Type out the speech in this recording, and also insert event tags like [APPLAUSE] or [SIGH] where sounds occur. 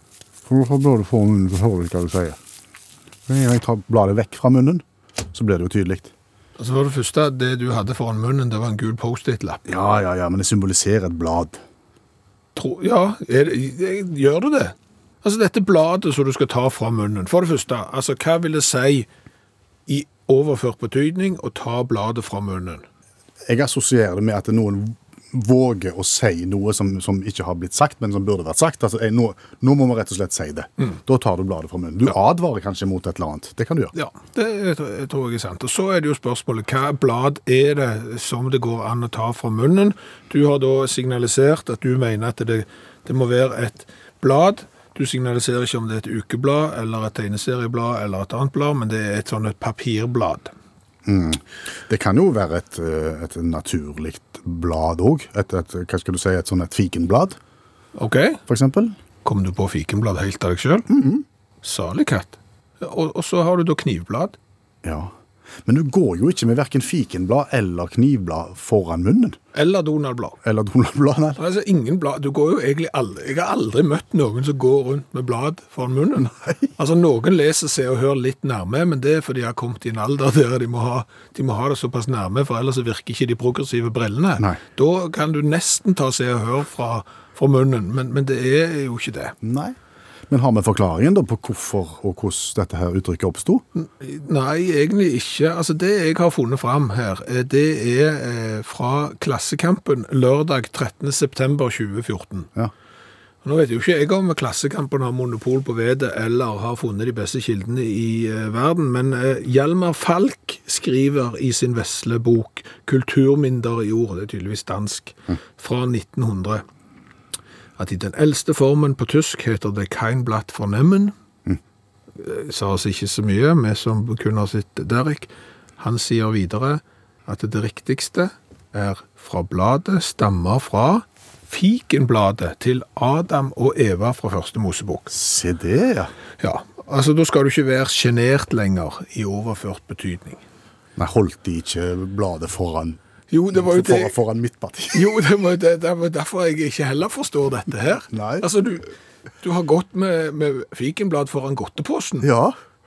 Hvorfor bladet fra munnen forstår jeg ikke hva du sier. Når jeg tar bladet vekk fra munnen, så blir det jo tydelig. Og så var det første, det du hadde foran munnen, det var en gul post-it-lapp. Ja, ja, ja, men det symboliserer et blad. Tro, ja, er, det- eh, gjør du det? Altså dette bladet som du skal ta fra munnen, for det første, altså hva vil det si i overført betydning å ta bladet fra munnen? Jeg assosierer det med at noen våger å si noe som, som ikke har blitt sagt, men som burde vært sagt. Altså, eh, nå, nå må man rett og slett si det. Da tar du bladet fra munnen. Du advarer kanskje mot et eller annet. Det kan du gjøre. Ja, det tr- tror jeg er sant. Og så er det jo spørsmålet, hva blad er det som det går an å ta fra munnen? Du har da signalisert at du mener at det, det må være et blad. Du signaliserer ikke om det er et ukeblad, eller et tegneserieblad, eller et annet blad, men det er et sånn et papirblad. Det kan jo være et, eh, et naturlig blad òg. Et, et, hva skal du si, et sånn et fikenblad, Ok? for eksempel. Kom du på fikenblad helt av deg sjøl? Salig katt. Og, og så har du da knivblad. Ja. Men du går jo ikke med verken fikenblad eller knivblad foran munnen. Eller Donald-blad. Eller donaldblad, nei. Altså, ingen blad. Du går jo egentlig aldri, Jeg har aldri møtt noen som går rundt med blad foran munnen. Altså, Noen leser Se og Hør litt nærme, men det er fordi de har kommet i en alder der de må ha, de må ha det såpass nærme, for ellers så virker ikke de progressive brillene. Nei. Da kan du nesten ta Se og Hør fra, fra munnen, men, men det er jo ikke det. Nei. Men har vi forklaringen da på hvorfor og hvordan dette her uttrykket oppsto? Nei, egentlig ikke. Altså, det jeg har funnet fram her, eh, det er eh, fra Klassekampen lørdag 13. september 2014. Ja. Nå vet jo ikke jeg om Klassekampen har monopol på vedet eller har funnet de beste kildene i eh, verden, men eh, Hjalmar Falk skriver i sin vesle bok 'Kulturminder i ord', det er tydeligvis dansk, fra 1900, at i den eldste formen på tysk heter det 'kein blatt fornemmen'. Eh, Sa oss ikke så mye, vi som kun har sett Derek. Han sier videre at det riktigste er fra bladet stammer fra fikenbladet til Adam og Eva fra første Mosebok. Se det, ja. Ja, altså da skal du ikke være sjenert lenger i overført betydning. Nei, holdt de ikke bladet foran, Jo, det var jo det, foran, foran mitt parti? [LAUGHS] jo, det, var, jo det, det var derfor jeg ikke heller forstår dette her. Nei. Altså, du, du har gått med, med fikenblad foran godteposen. Ja.